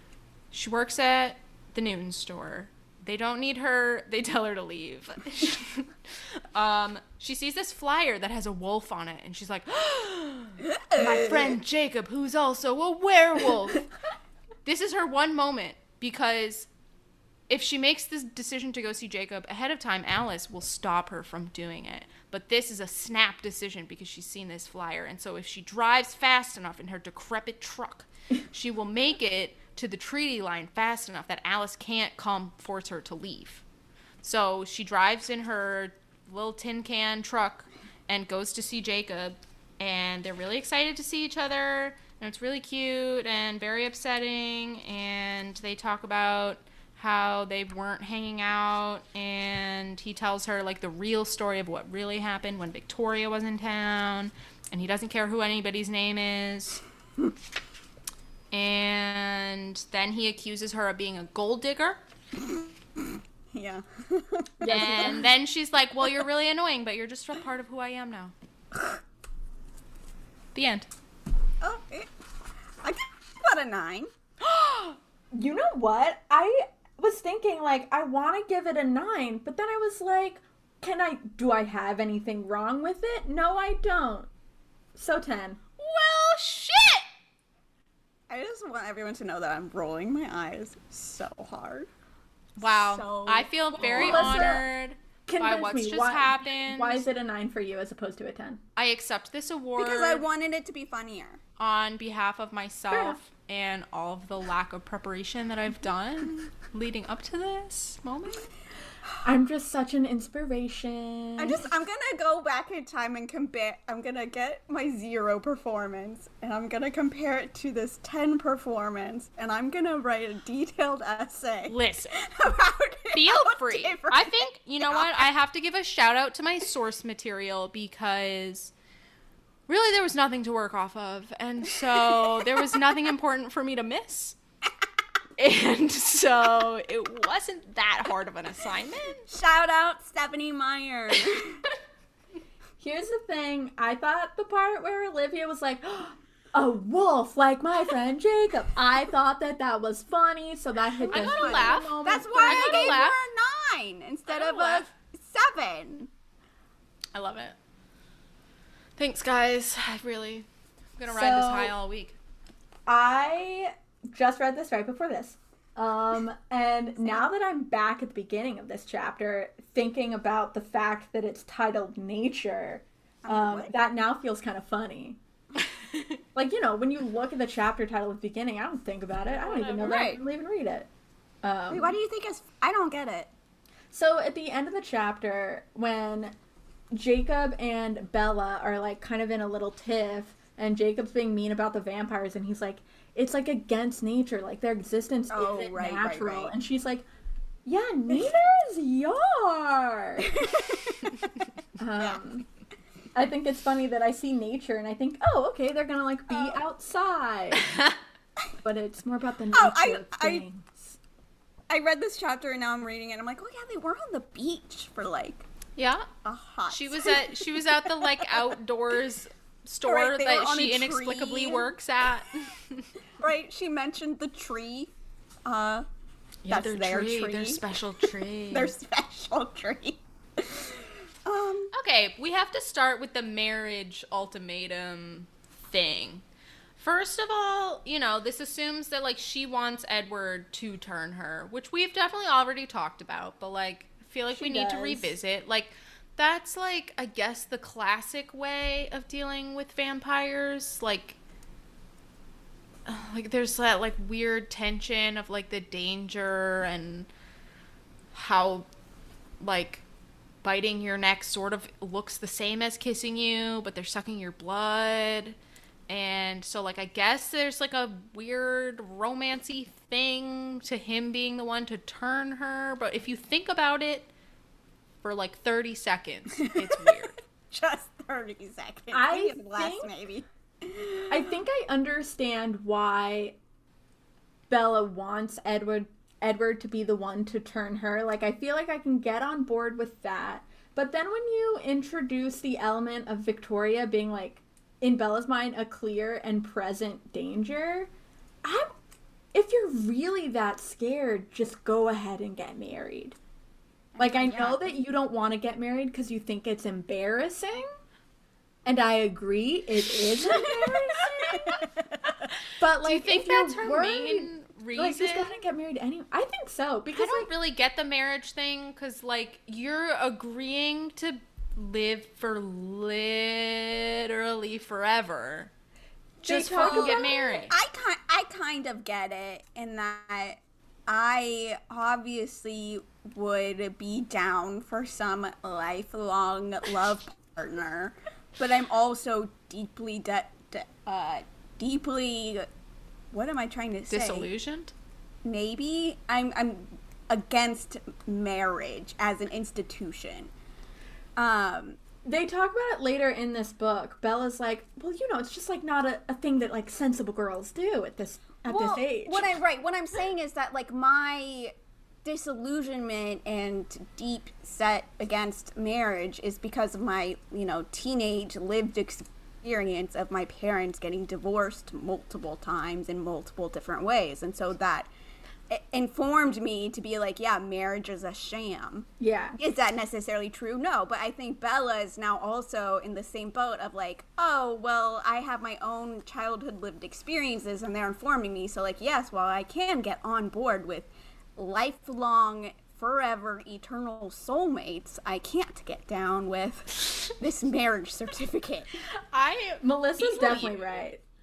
She works at the noon store. They don't need her. They tell her to leave. um, she sees this flyer that has a wolf on it, and she's like, "My friend Jacob, who's also a werewolf." this is her one moment because if she makes this decision to go see Jacob ahead of time, Alice will stop her from doing it. But this is a snap decision because she's seen this flyer. And so if she drives fast enough in her decrepit truck, she will make it to the treaty line fast enough that Alice can't come force her to leave. So she drives in her little tin can truck and goes to see Jacob. And they're really excited to see each other. And it's really cute and very upsetting. And they talk about how they weren't hanging out. And he tells her, like, the real story of what really happened when Victoria was in town. And he doesn't care who anybody's name is. And then he accuses her of being a gold digger. Yeah. And then she's like, Well, you're really annoying, but you're just a part of who I am now. The end. oh, it, I give about a nine. You know what? I was thinking like I want to give it a nine, but then I was like, can I? Do I have anything wrong with it? No, I don't. So ten. Well, shit! I just want everyone to know that I'm rolling my eyes so hard. Wow. So I feel very Melissa, honored by what's me just why, happened. Why is it a nine for you as opposed to a ten? I accept this award Because I wanted it to be funnier. on behalf of myself and all of the lack of preparation that I've done leading up to this moment. I'm just such an inspiration. I'm just I'm gonna go back in time and compare I'm gonna get my zero performance and I'm gonna compare it to this ten performance and I'm gonna write a detailed essay Listen. about feel how free. I think you know what? I have to give a shout out to my source material because really there was nothing to work off of, and so there was nothing important for me to miss. And so it wasn't that hard of an assignment. Shout out Stephenie Meyer. Here's the thing. I thought the part where Olivia was like, a wolf like my friend Jacob. I thought that that was funny, so that hit I the gotta funny laugh. moment. That's why I I, gave laugh. her a nine instead of a laugh. seven. I love it. Thanks, guys. I really, I'm gonna ride this high all week. I just read this right before this. Um, and now that I'm back at the beginning of this chapter, thinking about the fact that it's titled Nature, um, that now feels kind of funny. Like, you know, when you look at the chapter title at the beginning, I don't think about it. I don't even know that I Right. can even read it. Um, Wait, why do you think it's? I don't get it. So at the end of the chapter, when Jacob and Bella are like kind of in a little tiff, and Jacob's being mean about the vampires, and he's like, "It's like against nature, like their existence Oh, isn't right, right, natural." right. And she's like, "Yeah, neither is yours." um, I think it's funny that I see nature and I think, "Oh, okay, they're gonna like be outside," but it's more about the nature Oh, I- of things. I read this chapter and now I'm reading it. I'm like, oh yeah, they were on the beach for like Yeah, a hot. she was at she was at the like outdoors store Right, that she inexplicably tree. works at. right. She mentioned the tree. Uh, Yeah, That's their tree. their special tree. their special tree. um. Okay, we have to start with the marriage ultimatum thing. First of all, you know, this assumes that like she wants Edward to turn her, which we've definitely already talked about, but like I feel like She we need to revisit. Like that's like I guess the classic way of dealing with vampires, like like there's that like weird tension of like the danger and how like biting your neck sort of looks the same as kissing you, but they're sucking your blood. And so like I guess there's like a weird romancy thing to him being the one to turn her, but if you think about it for like 30 seconds, it's weird. Just thirty seconds. I Maybe less, think- maybe. I think I understand why Bella wants Edward Edward to be the one to turn her. Like I feel like I can get on board with that. But then when you introduce the element of Victoria being like in Bella's mind a clear and present danger, I'm if you're really that scared, just go ahead and get married. Like I know that you don't want to get married because you think it's embarrassing. And I agree, it is embarrassing. but like, Do you think if that's her worried, main reason? Like, just go ahead and get married anyway. I think so Because I don't like, really get the marriage thing because, like, you're agreeing to live for literally forever They just talk fucking get married. I kind I kind of get it in that I obviously would be down for some lifelong love partner, but I'm also deeply de- de- uh deeply what am I trying to say? Disillusioned? Maybe I'm I'm against marriage as an institution. Um they talk about it later in this book. Bella's like, well, you know, it's just like not a, a thing that like sensible girls do at this at well, this age. What I'm right, what I'm saying is that like my disillusionment and deep set against marriage is because of my, you know, teenage lived experience of my parents getting divorced multiple times in multiple different ways. And so that informed me to be like, yeah, marriage is a sham. yeah, Is that necessarily true? No, but I think Bella is now also in the same boat of like, oh, well, I have my own childhood lived experiences and they're informing me. So, like, yes, while I can get on board with lifelong, forever, eternal soulmates, I can't get down with this marriage certificate. I, Melissa's definitely right.